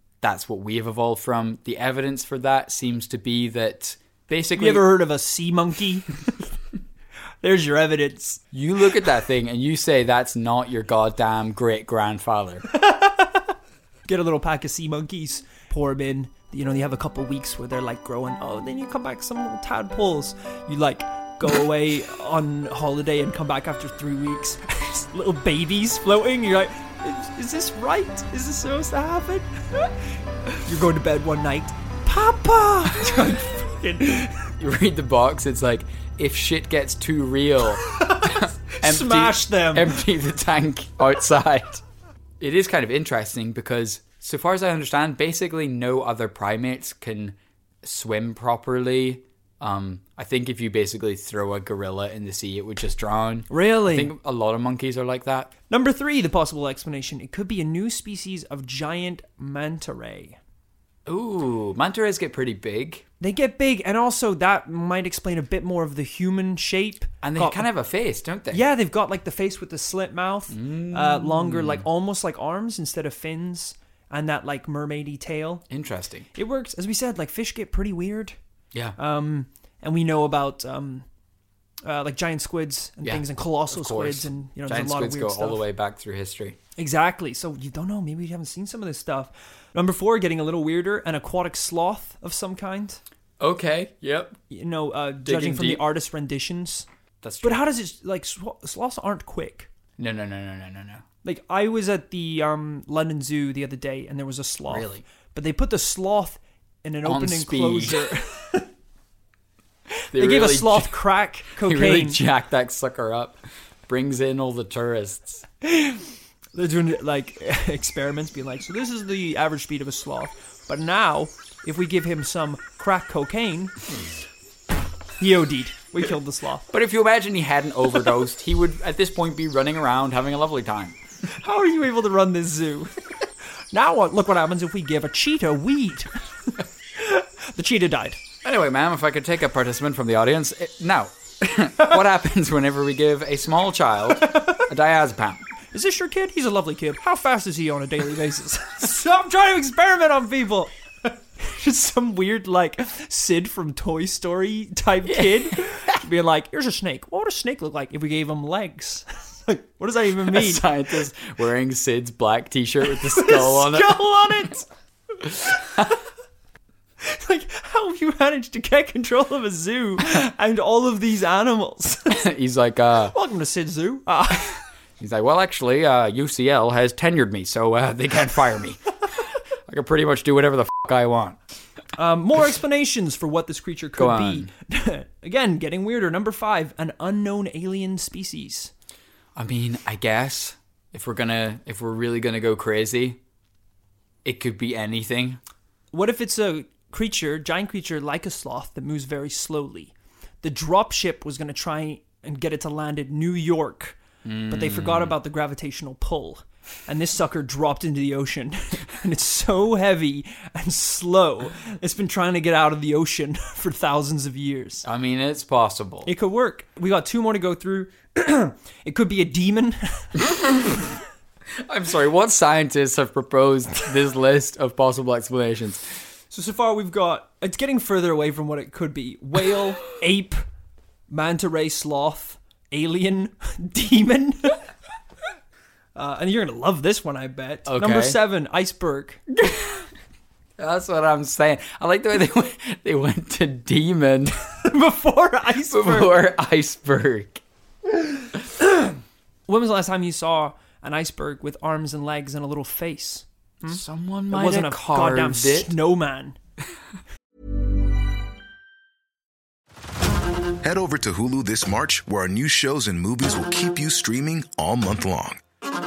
that's what we have evolved from. The evidence for that seems to be that basically You ever heard of a sea monkey? There's your evidence. you look at that thing and you say that's not your goddamn great grandfather. Get a little pack of sea monkeys, pour 'em in. you know, you have a couple weeks where they're like growing. Oh, then you come back some little tadpoles. You like go away on holiday and come back after three weeks. It's little babies floating. You're like, is, is this right? Is this supposed to happen? You're going to bed one night, Papa. You're like, fucking You read the box, it's like, if shit gets too real, empty- smash them. empty the tank outside. it is kind of interesting because, so far as I understand, basically no other primates can swim properly. Um, I think if you basically throw a gorilla in the sea, it would just drown. Really? I think a lot of monkeys are like that. Number three, the possible explanation: it could be a new species of giant manta ray. Ooh, manta rays get pretty big, They get big, and also that might explain a bit more of the human shape. and they Got- kind of have a face, don't they? yeah, they've got like the face with the slit mouth, Mm. uh, longer, like almost like arms instead of fins, and that like mermaidy tail. Interesting. It works, as we said. Like fish get pretty weird, Yeah. um, and we know about um, uh, like giant squids and Yeah, things, and colossal of course. squids, and you know, giant there's a lot squids of weird go stuff. all the way back through history. Exactly. So you don't know. Maybe you haven't seen some of this stuff. Number four, getting a little weirder, an aquatic sloth of some kind. Okay. Yep. You know, uh, judging from deep. the artist renditions. That's true. But how does it like sw- sloths aren't quick? no, no, no, no, no, no, no. Like I was at the um, London Zoo the other day, and there was a sloth. Really? But they put the sloth in an On open speed. enclosure. They gave a sloth crack They cocaine. really jacked that sucker up. Brings in all the tourists. They're doing like experiments, being like, so this is the average speed of a sloth, but now if we give him some crack cocaine, he OD'd. We killed the sloth. But if you imagine he hadn't overdosed, he would at this point be running around having a lovely time. How are you able to run this zoo? now what? Look what happens if we give a cheetah weed. the cheetah died. Anyway, ma'am, if I could take a participant from the audience eh, now. what happens whenever we give a small child a diazepam? Is this your kid? He's a lovely kid. How fast is he on a daily basis? Stop trying to experiment on people. Just some weird like Sid from Toy Story type kid being like, "Here's a snake. What would a snake look like if we gave him legs? like, what does that even A mean?" scientist wearing Sid's black T-shirt with the skull on it. Skull on it. like, how have you managed to get control of a zoo and all of these animals? he's like, uh, Welcome to Sid Zoo. Uh, he's like, well, actually, uh, UCL has tenured me, so uh, they can't fire me. I can pretty much do whatever the fuck I want. Um, more explanations for what this creature could Go be. Again, getting weirder. Number five, an unknown alien species. I mean, I guess if we're gonna, if we're really gonna go crazy, it could be anything. What if it's a creature, giant creature like a sloth that moves very slowly? The dropship was going to try and get it to land at New York, but they forgot about the gravitational pull. And this sucker dropped into the ocean. and it's so heavy and slow. It's been trying to get out of the ocean for thousands of years. I mean, it's possible. It could work. We got two more to go through. it could be a demon. I'm sorry, what scientists have proposed this list of possible explanations? So so far we've got it's getting further away from what it could be. Whale, ape, manta ray, sloth, alien, demon. Uh, and you're gonna love this one, I bet. Number Okay. seven, iceberg. That's what I'm saying. I like the way they went, they went to demon Before iceberg. before iceberg. When was the last time you saw an iceberg with arms and legs and a little face? Someone Hmm? It might wasn't a have carved goddamn it. snowman. Head over to Hulu this March, where our new shows and movies will keep you streaming all month long.